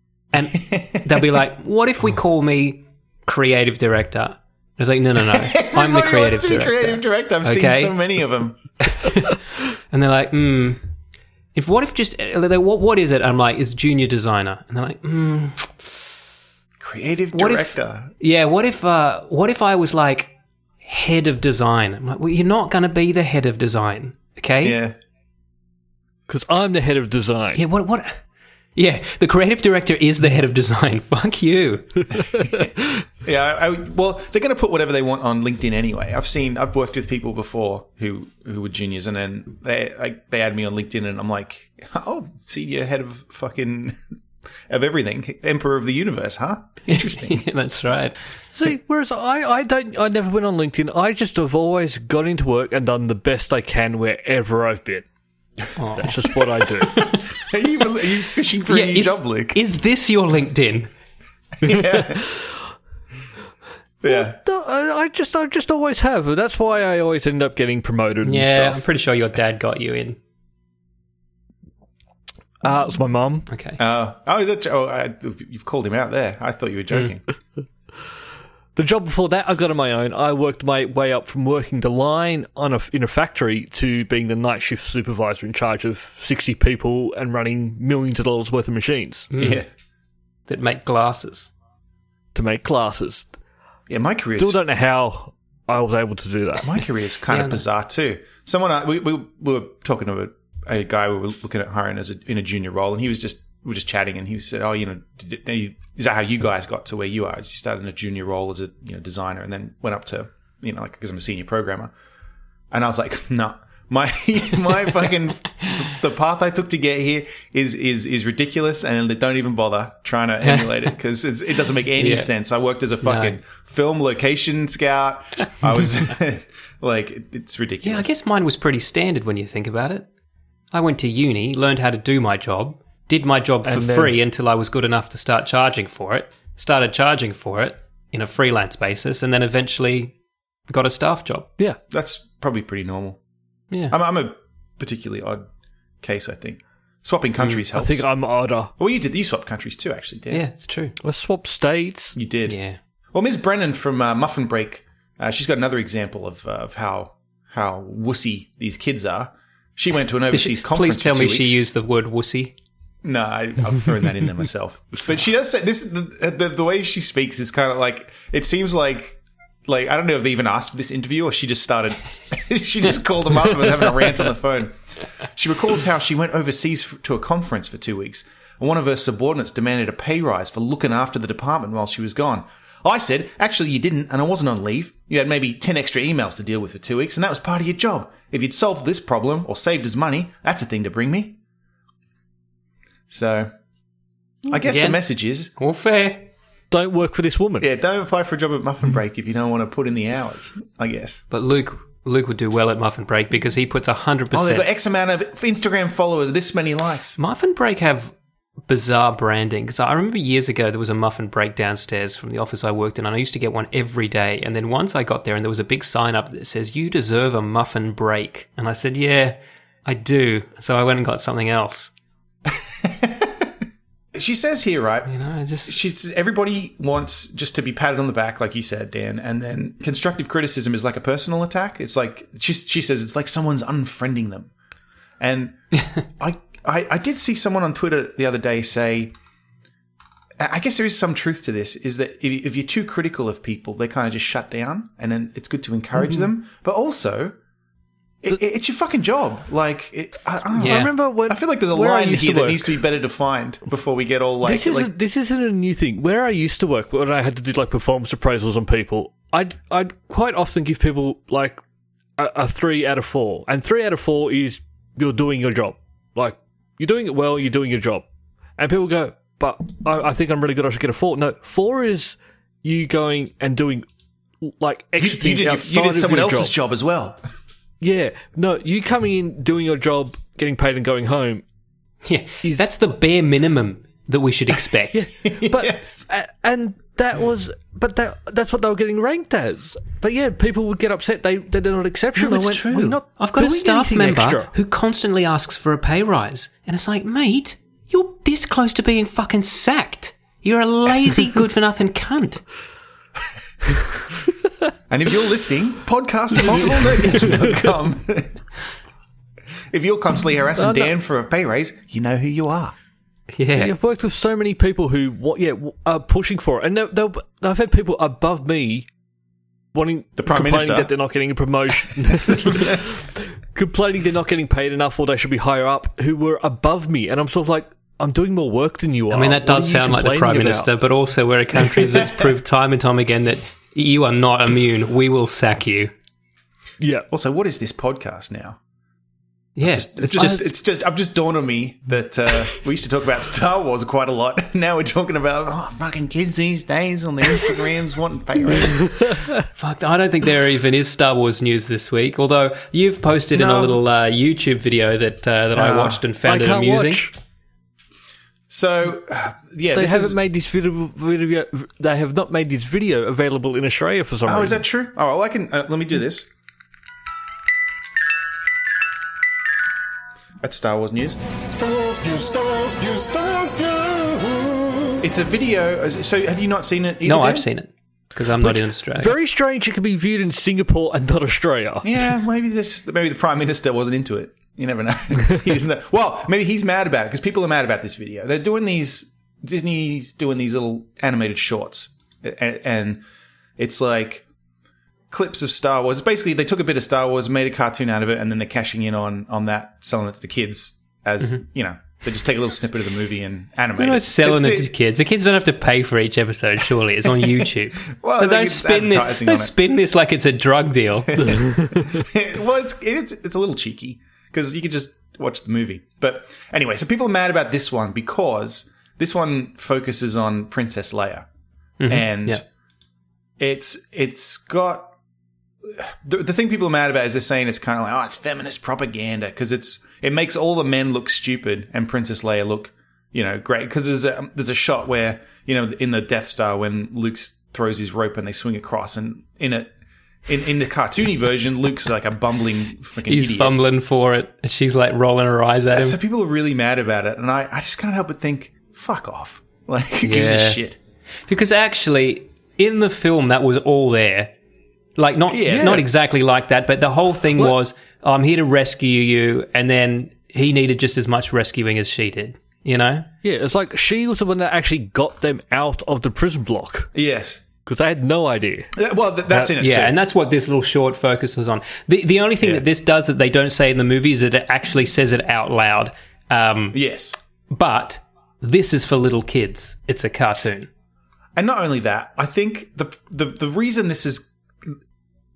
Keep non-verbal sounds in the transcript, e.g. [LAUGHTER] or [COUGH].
And they'll be like, what if we call me creative director? And it's like, no, [LAUGHS] no, no. I'm the Everybody creative wants to be director. creative director. I've Okay. seen so many of [LAUGHS] them. And they're like, hmm. If what if just, uh, they're, what, what is it? I'm like, it's junior designer. And they're like, hmm. Creative What if- director. Yeah, what if uh, what if I was like head of design? I'm like, well, you're not going to be the head of design, [LAUGHS] okay? yeah. Because I'm the head of design. Yeah. What? What? Yeah, the creative director is the head of design. [LAUGHS] Fuck you. Yeah, I, I, well, they're going to put whatever they want on LinkedIn anyway. I've seen, I've worked with people before who who were juniors, and then they like they add me on LinkedIn, and I'm like, [LAUGHS] oh, senior head of fucking [LAUGHS] of everything, emperor of the universe, huh? Interesting. Yeah, [LAUGHS] That's right. See, whereas I, I don't, I never went on LinkedIn. I just have always got into work and done the best I can wherever I've been. That's just what I do. are, you, are you fishing for Yeah, a new is, job, [LAUGHS] Luke? is this your LinkedIn? [LAUGHS] yeah. No, I I just, I just always have, and that's why I always end up getting promoted Yeah, and I'm stuff. pretty sure your dad got you in. Uh, it was my mum. Okay. oh, Mm. Uh, oh, is that? Oh, I, you've called him out there. I thought you were joking. The job before that, I got on my own. I worked my way up from working the line on a, in a factory to being the night shift supervisor in charge of 60 people and running millions of dollars worth of machines Mm. Yeah. that make glasses. to make glasses. Yeah, my career Still don't know how I was able to do that. my [LAUGHS] career is kind Yeah, I of know. bizarre too. Someone I- we, we, we were talking to a, a guy we were looking at hiring as a, in a junior role, and he was just we were just chatting, and he said, "Oh, you know, did, did you- is that how you guys got to where you are? Is you started in a junior role as a you know designer, and then went up to you know like because I'm a senior programmer." And I was like, "No." My [LAUGHS] my fucking the path I took to get here is is is ridiculous, and don't even bother trying to emulate it because it doesn't make any Yeah. sense. I worked as a fucking film location scout. I [LAUGHS] was [LAUGHS] like, it- it's Yeah, I ridiculous. guess mine was pretty standard when you think about it. I went to uni, learned how to do my job, did my job for And then- free until I was good enough to start charging for it, started charging for it in a freelance basis, and then eventually got a staff job. [LAUGHS] Yeah. That's probably pretty normal. Yeah. I'm, I'm a particularly odd case, I think. Mm, Swapping countries I helps. think I'm odder. well, you did. You swapped countries too, actually, Dan. yeah, it's true. I swapped states. You did. Yeah. Well, Ms. Brennan from uh, Muffin Break, uh, she's got another example of, uh, of how how wussy these kids are. She went to an Did overseas she- conference. please tell for me two she weeks. used the word wussy. No, I, I've thrown that in there [LAUGHS] myself. But she does say this. The, the, the way she speaks is kind of like it seems like like I don't know if they even asked for this interview or she just started. [LAUGHS] she just called them up and was having a rant on the phone. She recalls how she went overseas f- to a conference for two weeks, and one of her subordinates demanded a pay rise for looking after the department while she was gone. I said, actually, you didn't, and I wasn't on leave. You had maybe 10 extra emails to deal with for two weeks, and that was part of your job. If you'd solved this problem or saved us money, that's a thing to bring me. So, I guess the Again. message is All fair. Don't work for this woman. yeah, don't apply for a job at Muffin Break if you don't want to put in the hours, I guess. But Luke Luke would do well at Muffin Break because he puts 100%. Oh, they've got X amount of Instagram followers, this many likes. Muffin Break have bizarre branding because I remember years ago there was a Muffin Break downstairs from the office I worked in, and I used to get one every day. And then once I got there, and there was a big sign up that says "You deserve a Muffin Break," and I said, "Yeah, I do." So I went and got something else. She says here, right? You know, I just she's everybody wants just to be patted on the back, like you said, Dan. And then constructive criticism is like a personal attack. It's like she she says it's like someone's unfriending them. And I, I I did see someone on Twitter the other day say, I I guess there is some truth to this, is that if, if you're too critical of people, they kind of just shut down, and then it's good to encourage them. But also. It, it's your fucking job. Like, it, I, I, don't know. Yeah. I remember when I feel like there's a where I line used here to that work. needs to be better defined before we get all like, this isn't like this isn't a new thing. Where I used to work, when I had to do like performance appraisals on people, I'd I'd quite often give people like a, a three out of four, and three out of four is you're doing your job. Like you're doing it well, you're doing your job, and people go, but I, I think I'm really good. I should get a four. No, four is you going and doing like extra you things did, outside you did of someone your else's job. job as well. Yeah, no, you coming in, doing your job, getting paid, and going home yeah, that's the bare minimum that [LAUGHS] we should expect. [LAUGHS] but a- and that was but that that's what they were getting ranked as but yeah people would get upset they they're not exceptional No, it's They went, true. "We're not I've got a doing staff anything member extra." who constantly asks for a pay rise, and it's like, mate, you're this close to being fucking sacked. You're [LAUGHS] a lazy, good for nothing cunt. And if [LAUGHS] you're listening, podcast at multiplenerdgasm.com. if you're constantly harassing no. Dan for a pay raise, you know who you are. [LAUGHS] Yeah. I've worked with so many people who what yeah w- are pushing for it and they'll, they'll, I've had people above me wanting The Prime complaining Minister. that they're not getting a [LAUGHS] promotion [LAUGHS] complaining they're not getting paid enough or they should be higher up who were above me and I'm sort of like I'm doing more work than you are I mean, that What are does you sound like the complaining Prime about? Minister, but also we're a [LAUGHS] country that's proved time and time again that you are not immune. We will sack you. yeah Also, what is this podcast now? Yeah. Just, it's it's just, it's just, I've just dawned on me that uh, we used to talk about Star Wars quite a lot. [LAUGHS] Now we're talking about oh, fucking kids these days on their Instagrams wanting pay raises. fuck, I don't think there even is Star Wars news this week, although you've posted in No. a little uh, YouTube video that uh, that I Ah, watched and I found it can't amusing. watch So, uh, yeah, They this haven't is- made this video, video. They have not made this video available in Australia for some Oh, is Um, reason. that true? Oh, well, I can. Uh, let me do Hmm. this. That's Star Wars news. Star Wars news, Star Wars news, Star Wars news. It's a video. So, have you not seen it? Either No, Dan? I've seen it. because I'm not in Australia. Very strange it can be viewed in Singapore and not Australia. Yeah, maybe this. Maybe the prime minister wasn't into it. You never know. [LAUGHS] he doesn't know. Well, maybe he's mad about it because people are mad about this video. They're doing these. Disney's doing these little animated shorts, and, and it's like clips of Star Wars. Basically, they took a bit of Star Wars, made a cartoon out of it, and then they're cashing in on on that, selling it to the kids as you know. They just take a little snippet of the movie and animate We're Mm-hmm. not it. selling It's- it to kids. The kids don't have to pay for each episode. Surely it's [LAUGHS] on YouTube. Well, I But think don't it's spin this. advertising Don't on it. spin this like it's a [LAUGHS] drug deal. well, it's, it's it's a little cheeky because you could just watch the movie. But anyway, so people are mad about this one because this one focuses on Princess Leia, and Mm-hmm. yeah. it's it's got. The, the thing people are mad about is they're saying it's kind of like oh it's feminist propaganda because it's it makes all the men look stupid and Princess Leia look you know great because there's a there's a shot where you know in the Death Star when Luke s- throws his rope and they swing across and in it in, in the cartoony [LAUGHS] version, Luke's like a bumbling freaking He's idiot. fumbling for it. and She's like rolling her eyes at So him. people are really mad about it, and I, I just can't help but think, fuck off. [LAUGHS] Like, who gives Yeah. a shit? Because actually, in the film, that was all there. Like not Yeah. not exactly like that, but the whole thing was, I'm here to rescue you, and then he needed just as much rescuing as she did. You know. Yeah, it's like she was the one that actually got them out of the prison block Yes. because they had no idea. Th- Well, th- that's in it Yeah, too. and that's what this little short focuses on. The the only thing that this does that they don't say in the movie is that it actually says it out loud. Um, yes. but this is for little kids. It's a cartoon. And not only that, I think the the the reason this is